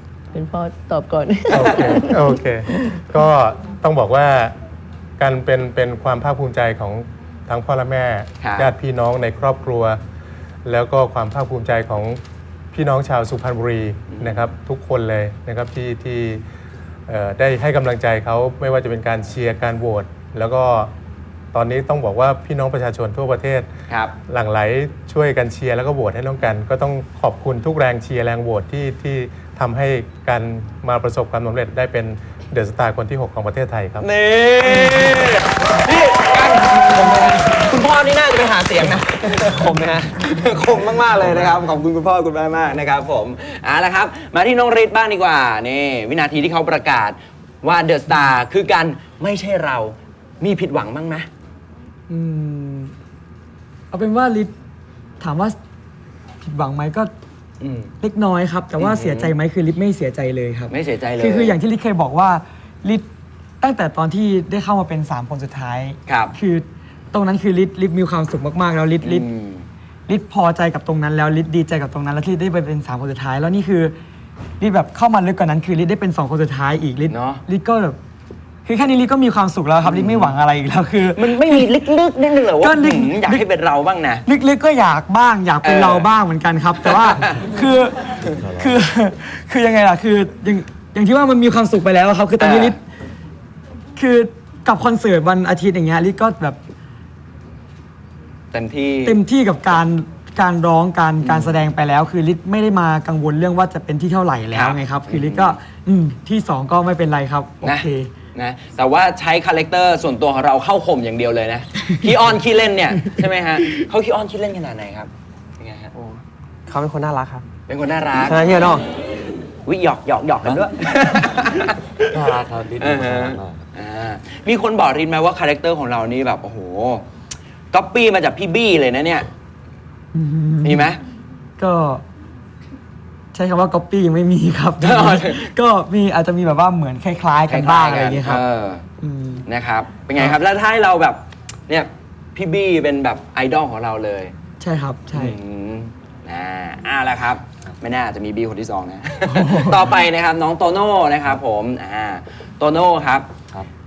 เป็นพ่อตอบก่อนโอเคโอเค ก็ต้องบอกว่าการเป็นเป็นความภาคภูมิใจของทั้งพ่อและแม่ครับญาติพี่น้องในครอบครัว แล้วก็ความภาคภูมิใจของ พี่น้องชาวสุพรรณบุรีนะครับทุกคนเลยนะครับที่ที่เอ่อได้ให้กำลังใจเขาไม่ว่าจะเป็นการเชียร์การโหวตแล้วก็ตอนนี้ต้องบอกว่าพี่น้องประชาชนทั่วประเทศครับหลั่งไหลช่วยกันเชียร์แล้วก็โหวตให้น้องกัน ก็ต้องขอบคุณทุกแรงเชียร์แรงโหวตที่ที่ทำให้การมาประสบความสำเร็จได้เป็นเดอะสตาร์คนที่ 6 ของประเทศไทยครับนี่นี่ หาเสียงนะ คมนะฮะ คมมากๆเลยนะครับ ขอบคุณคุณพ่อคุณแม่มากนะครับผมเอาละครับ มาที่น้องฤทธิ์บ้างดีกว่า นี่วินาทีที่เขาประกาศว่าเดอะสตาร์คือการไม่ใช่เรา มีผิดหวังบ้างไหมอืมเอาเป็นว่าลิศถามว่าผิดหวังไหมก็อืม เล็กน้อยครับ แต่ว่าอืม เสียใจไหมคือลิศไม่เสียใจเลยครับ ไม่เสียใจเลยคือคืออย่างที่ลิศเคยบอกว่าลิศตั้งแต่ตอนที่ได้เข้ามาเป็น 3 คนสุดท้าย ครับ คือ ตรงนั้นคือลิศลิศมีความสุขมากๆ แล้วลิศลิศอืม ลิศพอใจกับตรงนั้นแล้วลิศดีใจกับตรงนั้น แล้วที่ได้ไปเป็นสามคนสุดท้าย แล้วนี่คือลิศแบบเข้ามาลึกกว่านั้นคือลิศได้เป็นสองคนสุดท้ายอีกลิศเนอะ ลิศก็แบบคือแค่นี้ลิศก็มีความสุขแล้วครับลิศไม่หวังอะไรอีกแล้วคือ มันไม่มีลึกๆนิดนึงเหรอก็ว่าลึก หืมอยากให้เป็นเราบ้างนะ ลึกๆก็อยากบ้างอยากเป็นเออ เราบ้างเหมือนกันครับ แต่ว่าคือคือคือยังไงล่ะคืออย่างอย่างที่ว่ามันมีความสุขไปแล้วอะครับ คือตอนนี้ลิศคือกับคอนเสิร์ตวันอาทิตย์อย่างเงี้ยลิศก็แบบ เต็มที่ เต็มที่กับการการร้องการการแสดงไปแล้ว คือลิศไม่ได้มากังวลเรื่องว่าจะเป็นที่เท่าไหร่แล้ควรับไงครับ คือลิศก็อืมที่สองก็ไม่เป็นไรครับโอนะเค นะแต่ว่าใช้คาแรคเตอร์ส่วนตัวของเราเข้าข่มอย่างเดียวเลยนะ ขี้อ้อนขี้เล่นเนี่ย ใช่ไหมฮะเขาขี้อ้อนขี้เล่นขนาดไหนครับยังไงฮะเขาเป็นคนน่ารักครับเป็นคนน่ารักใช่ไหมพี่โน่วิหยอกหยอกหยอกกันด้วย น่ารักครับดิสเอนีอย์ฮะน่ารักมาก อ่ามีคนบอกรินไหมว่าคาแรคเตอร์ของเรานี่แบบ โอ้โห ก๊อปปี้มาจากพี่บี้เลยนะเนี่ย มีไหม ก็ ใช้คำว่าก๊อปปี้ยังไม่มีครับอ๋อก็มีอาจจะมีแบบว่าเหมือนคล้ายๆ กันบ้างอะไรอย่างเงี้ยครับเออมนะครับ เป็นไงครับ แล้วถ้าให้เราแบบ เนี่ยพี่บี้เป็นแบบไอดอลของเราเลย ใช่ครับใช่อืมนะอ่าแล้วครับ ไม่น่าจะมีบีคนที่สองนะ ต่อไปนะครับ น้องโตโน่นะครับ ผมอ่าโตโน่ครับครับ